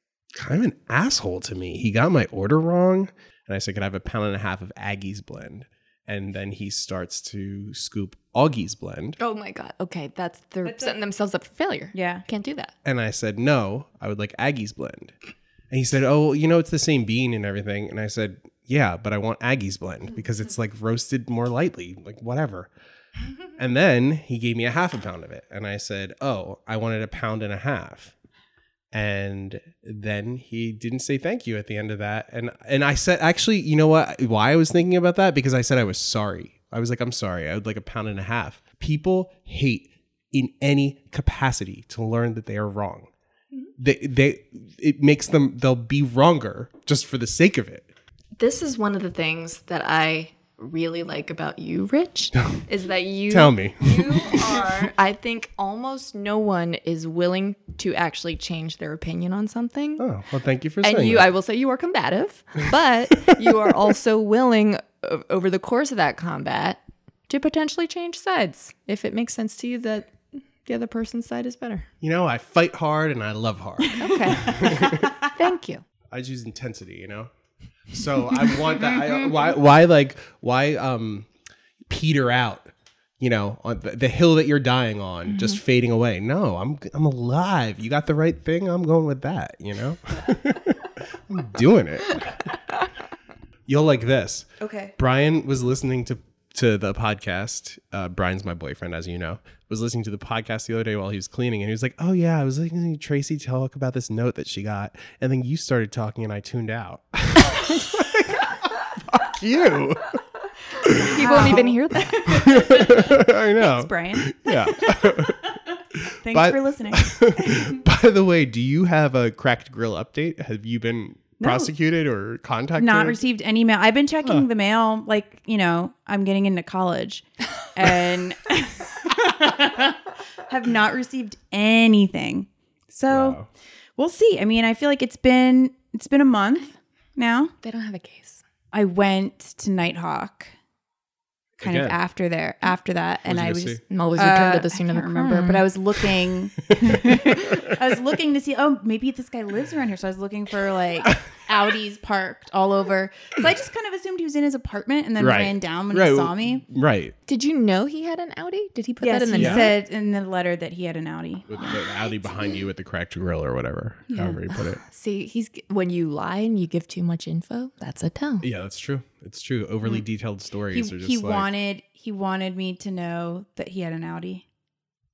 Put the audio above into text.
kind of an asshole to me. He got my order wrong. And I said, Can I have a pound and a half of Aggie's blend? And then he starts to scoop Augie's blend. Oh my God. Okay. That's, they're setting themselves up for failure. Yeah. Can't do that. And I said, No, I would like Aggie's blend. And he said, Oh, you know, it's the same bean and everything. And I said, Yeah, but I want Aggie's blend because it's like roasted more lightly, like whatever. And then he gave me a half a pound of it. And I said, Oh, I wanted a pound and a half. And then he didn't say thank you at the end of that. And and I said, actually, you know what? Why I was thinking about that? Because I said I was sorry. I was like, I'm sorry. I would like a pound and a half. People hate in any capacity to learn that they are wrong. Mm-hmm. They they it makes them they'll be wronger just for the sake of it. This is one of the things that I really like about you, Rich, is that you Tell me. you are I think almost no one is willing to actually change their opinion on something. Oh, well, thank you for and saying you that. I will say you are combative, but you are also willing o- over the course of that combat to potentially change sides if it makes sense to you that the other person's side is better. you know, I fight hard and I love hard. Okay. Thank you. I choose intensity, you know? So I want that. I, why, why, like, why, um, peter out, you know, on the, the hill that you're dying on, just fading away? No, I'm, I'm alive. You got the right thing. I'm going with that, you know? I'm doing it. You'll like this. Okay. Brian was listening to to the podcast. Uh, Brian's my boyfriend, as you know. Was listening to the podcast the other day while he was cleaning, and he was like, "Oh yeah, I was listening to Tracy talk about this note that she got, and then you started talking, and I tuned out." Fuck you! People won't even hear that. I know. Brian, yeah. thanks But- for listening. By the way, do you have a cracked grill update? Have you been No. prosecuted or contacted? Not received any mail. I've been checking the mail, like, you know, I'm getting into college and have not received anything. So Wow. we'll see. I mean, I feel like it's been it's been a month now. They don't have a case. I went to Nighthawk kind of Again. after there after that and What'd you I go was see? Always return to uh, the scene I of the can't remember, but I was looking. I was looking to see. Oh, maybe this guy lives around here, so I was looking for like Audis parked all over. So I just kind of assumed he was in his apartment, and then Right. ran down when Right. he saw me. Right. Did you know he had an Audi? Did he put Yes, that in the he note? said in the letter that he had an Audi. With the Audi behind you with the cracked grill or whatever, however you put it. See, he's when you lie and you give too much info, that's a tell. Yeah, that's true. It's true. Overly detailed Mm. He, stories are just he like wanted he wanted me to know that he had an Audi.